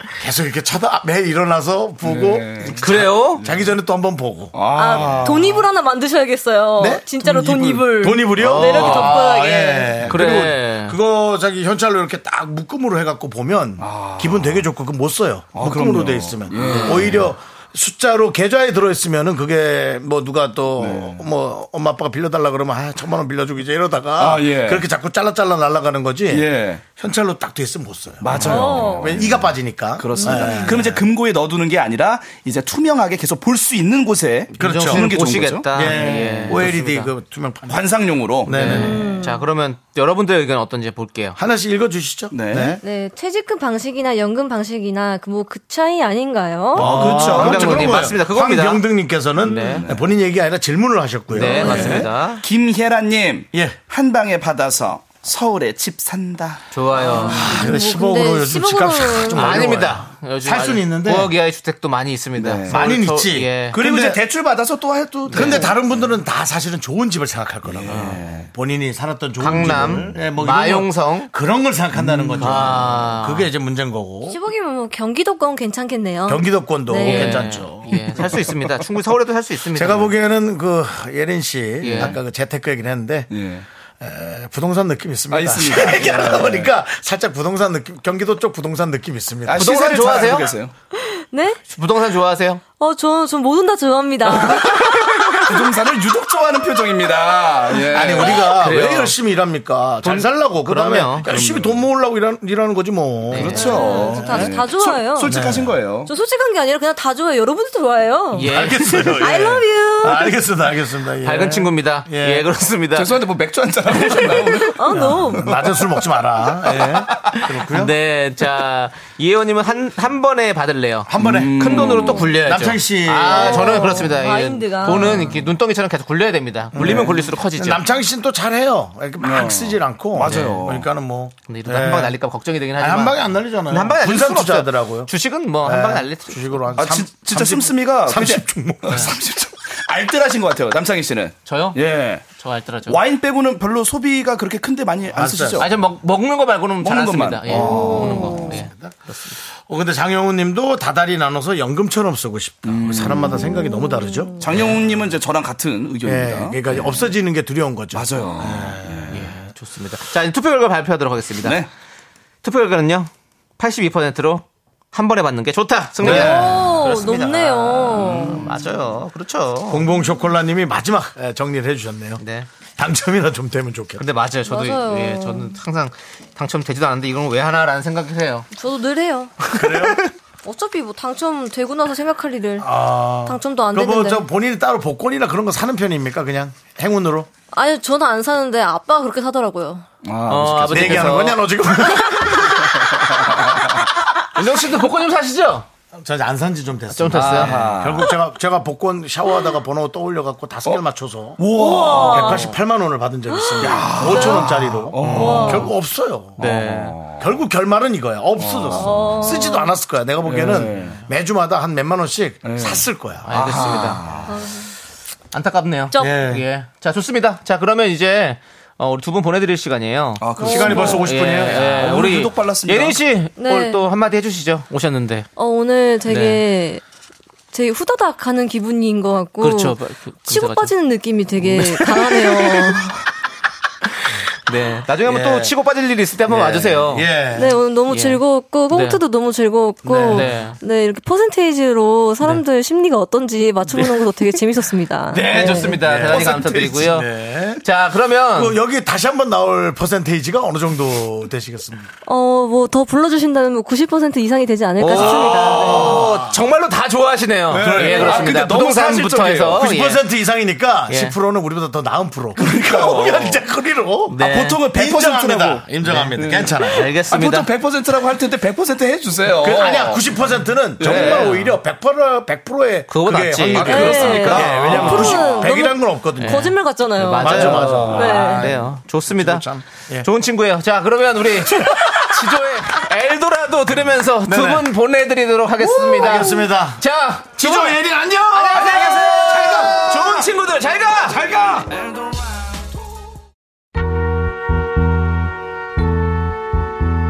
계속 이렇게 쳐다 매일 일어나서 보고 네. 그래요? 자기 전에 또 한 번 보고 아, 돈이불 하나 만드셔야겠어요. 네? 진짜로 돈이불. 돈이불이요? 아, 예. 네, 이렇게 덧바닥에. 어. 그래. 그리고 그거 자기 현찰로 이렇게 딱 묶음으로 해갖고 보면 기분 되게 좋고 그거 못 써요. 묶음으로 아. 그럼요. 예. 돼 있으면 오히려 숫자로 계좌에 들어있으면은 그게 뭐 누가 또 네. 뭐 엄마 아빠가 빌려달라 그러면 아 천만 원 빌려주고 이제 이러다가 아, 예. 그렇게 자꾸 잘라 잘라 날아가는 거지 예. 현찰로 딱 돼 있으면 못 써요. 맞아요. 왜냐면 이가 빠지니까. 그렇습니다. 예. 그럼 이제 금고에 넣어두는 게 아니라 이제 투명하게 계속 볼 수 있는 곳에 그렇죠. 두는 게 좋은 거죠. 오시겠다. 예. 예, OLED 좋습니다. 그 네. 투명판. 관상용으로. 네네. 자, 그러면 여러분들의 의견 어떤지 볼게요. 하나씩 읽어주시죠. 네. 네, 퇴직금 방식이나 연금 방식이나 그 뭐 그 차이 아닌가요? 아, 그렇죠. 황병근님, 그런 거예요. 맞습니다. 그겁니다. 황병등님께서는 네. 본인 얘기 아니라 질문을 하셨고요. 네, 맞습니다. 김혜라님, 예. 한 방에 받아서 서울에 집 산다. 좋아요. 아, 근데 10억으로 근데 요즘 집값이 10억 으로는 좀 어려워요. 아닙니다. 요즘 살 수는 아주 있는데. 5억 이하의 주택도 많이 있습니다. 네. 많이는 서울, 있지. 예. 그리고 근데- 이제 대출 받아서 또 해도 돼. 근데 다른 분들은 다 사실은 좋은 집을 생각할 거라고. 본인이 살았던 좋은 예. 강남, 집을. 예, 뭐 이런 마용성. 음, 거, 그런 걸 생각한다는 거죠. 아. 그게 이제 문제인 거고. 10억이면 뭐 경기도권 괜찮겠네요. 경기도권도 네. 괜찮죠. 예, 살 수 있습니다. 충분히 서울에도 살 수 있습니다. 제가 보기에는 그 예린 씨 네. 예. 아까 그 재테크 얘기를 했는데 예. 에, 부동산 느낌 있습니다. 아, 있습니다. 네. 얘기하다 보니까 살짝 부동산 느낌, 경기도 쪽 부동산 느낌 있습니다. 아, 부동산 시세를 잘 좋아하세요? 알고 계세요? 네? 부동산 좋아하세요? 어, 저, 전 모든 다 좋아합니다. 부동산을 유독 좋아하는 표정입니다. 예. 아니 우리가 그래요. 왜 열심히 일합니까? 잘 돈- 살라고 그다음에 그럼요. 네. 열심히 돈 모으려고 일하, 일하는 거지 뭐. 어, 그렇죠. 다, 네. 다 좋아해요. 네. 솔직하신 거예요. 저 솔직한 게 아니라 그냥 다 좋아해요. 여러분도 좋아해요. 예. 알겠어요. 예. I love you. 아, 알겠습니다, 알겠습니다. 예. 밝은 친구입니다. 예, 그렇습니다. 죄송한데 뭐 맥주 한잔 하고 네. 오셨나요? 오늘? 아, 너무. 낮은 술 먹지 마라. 예. 그렇고요. 네, 자 이혜원님은 한 한 번에 받을래요. 음. 한 번에. 큰 돈으로 또 굴려야죠. 남창희 씨. 아, 저는 그렇습니다. 이게 어, 마인드가. 돈은 이렇게 눈덩이처럼 계속 굴려야 됩니다. 굴리면 굴릴수록 커지죠. 네. 어. 남창희 씨는 또 잘해요. 이렇게 막 쓰질 않고. 맞아요. 그러니까는 뭐. 근데 이러다 한 방에 날릴까 봐 걱정이 되긴 아니, 하지만. 한 방에 안 날리잖아요. 한 방에 날릴 분산 수는 없죠. 투자더라고요. 네. 주식은 뭐 한 방에 날릴 수. 주식으로 한 아, 삼- 지- 진짜 삼십- 씀씀이가 30 종목. 근데- 30 종목. 알뜰하신 것 같아요. 남창희 씨는. 저요? 예. 저 알더라죠. 와인 빼고는 별로 소비가 그렇게 큰데 많이 안 안 쓰시죠? 아, 저 먹, 먹는 거 말고는 잘 안 먹는 씁니다. 것만. 예. 먹는 거. 예. 어, 근데 장영훈 님도 다달이 나눠서 연금처럼 쓰고 싶다. 음. 사람마다 생각이 너무 다르죠? 장영웅님은 이제 저랑 같은 예. 의견입니다. 그러니까 없어지는 게 두려운 거죠. 맞아요. 좋습니다. 자, 이제 투표 결과 발표하도록 하겠습니다. 네. 투표 결과는요. 82%로 한 번에 받는 게 좋다. 승리. 오, 어, 음. 높네요. 맞아요. 그렇죠. 봉봉 쇼콜라 님이 마지막 예, 정리를 해 주셨네요. 네. 당첨이나 좀 되면 좋겠다. 근데 맞아요. 저도 맞아요. 예, 저는 항상 당첨되지도 않는데 이건 왜 하나라는 생각을 해요. 저도 늘 해요. 어차피 뭐 당첨되고 나서 생각할 일을. 아. 당첨도 안 그럼 뭐 되는데. 저 본인이 따로 복권이나 그런 거 사는 편입니까? 그냥 행운으로? 아니, 저는 안 사는데 아빠가 그렇게 사더라고요. 어, 내 얘기하는 거냐, 너 지금? 윤정 씨도 복권 좀 사시죠? 네. 저안 산지 좀 아. 됐어요. 좀 탔어요. 결국 제가 제가 복권 샤워하다가 번호 떠올려 갖고 다섯 개를 맞춰서 188만 원을 받은 적이 있습니다. 5천 원짜리로 음. 결국 어. 없어요. 네. 결국 결말은 이거야. 없어졌어. 네. 쓰지도 않았을 거야. 내가 보기에는 매주마다 한 몇만 원씩 샀을 거야. 알겠습니다. 안타깝네요. 쩝. 예. 예. 자, 좋습니다. 자, 그러면 이제 어, 우리 두 분 보내드릴 시간이에요. 아, 그 시간이 네, 벌써 50분이에요. 예, 예. 오늘 우리 구독 빨랐습니다. 예린 씨, 네. 오늘 또 한마디 해주시죠. 오셨는데. 어, 네. 오늘 되게 되게 후다닥 가는 기분인 것 같고. 그렇죠. 음. 그- 그- 치고 그래가지고. 빠지는 느낌이 되게 강하네요. 네. 나중에 한번 예. 또 치고 빠질 일이 있을 때 한번 와주세요. 예. 네, 오늘 너무 예. 즐거웠고, 꽁트도 너무 즐거웠고, 네, 네, 네. 이렇게 퍼센테이지로 사람들 심리가 어떤지 맞춰보는 것도 되게 재밌었습니다. 네, 좋습니다. 대단히 감사드리고요. 네. 자, 그러면 그 여기 다시 한번 나올 퍼센테이지가 어느 정도 되시겠습니까? 어, 뭐, 더 불러주신다면 뭐 90% 이상이 되지 않을까 싶습니다. 오, 어, 정말로 다 좋아하시네요. 예, 그렇습니다. 아, 근데 너무 부동산부터 해서 그 90% 이상이니까 예. 10%는 우리보다 더 나은 프로. 그러니까 우리한테거리로 네. 뭐. 보통은 100%라고. 아, 인정합니다. 인정합니다. 예. 괜찮아요. 아, 알겠습니다. 보통 100%라고 할 텐데 100% 해주세요. 그, 어. 아니야 90%는 정말 오히려 100% 100%의 네. 그거 낫지. 아, 그렇습니까? 예, 왜냐면 아, 90, 프로는 100이란 건 없거든요. 네. 거짓말 같잖아요. 네. 맞아 맞아. 네. 그래요. 좋습니다. 참, 예. 좋은 친구예요. 자, 그러면 우리 지조의 엘도라도 들으면서 두 네네. 분 보내드리도록 하겠습니다. 알겠습니다. 자, 지조 예. 예린 안녕. 안녕히 계세요. 잘 가. 좋은 친구들 잘 가. 잘 가.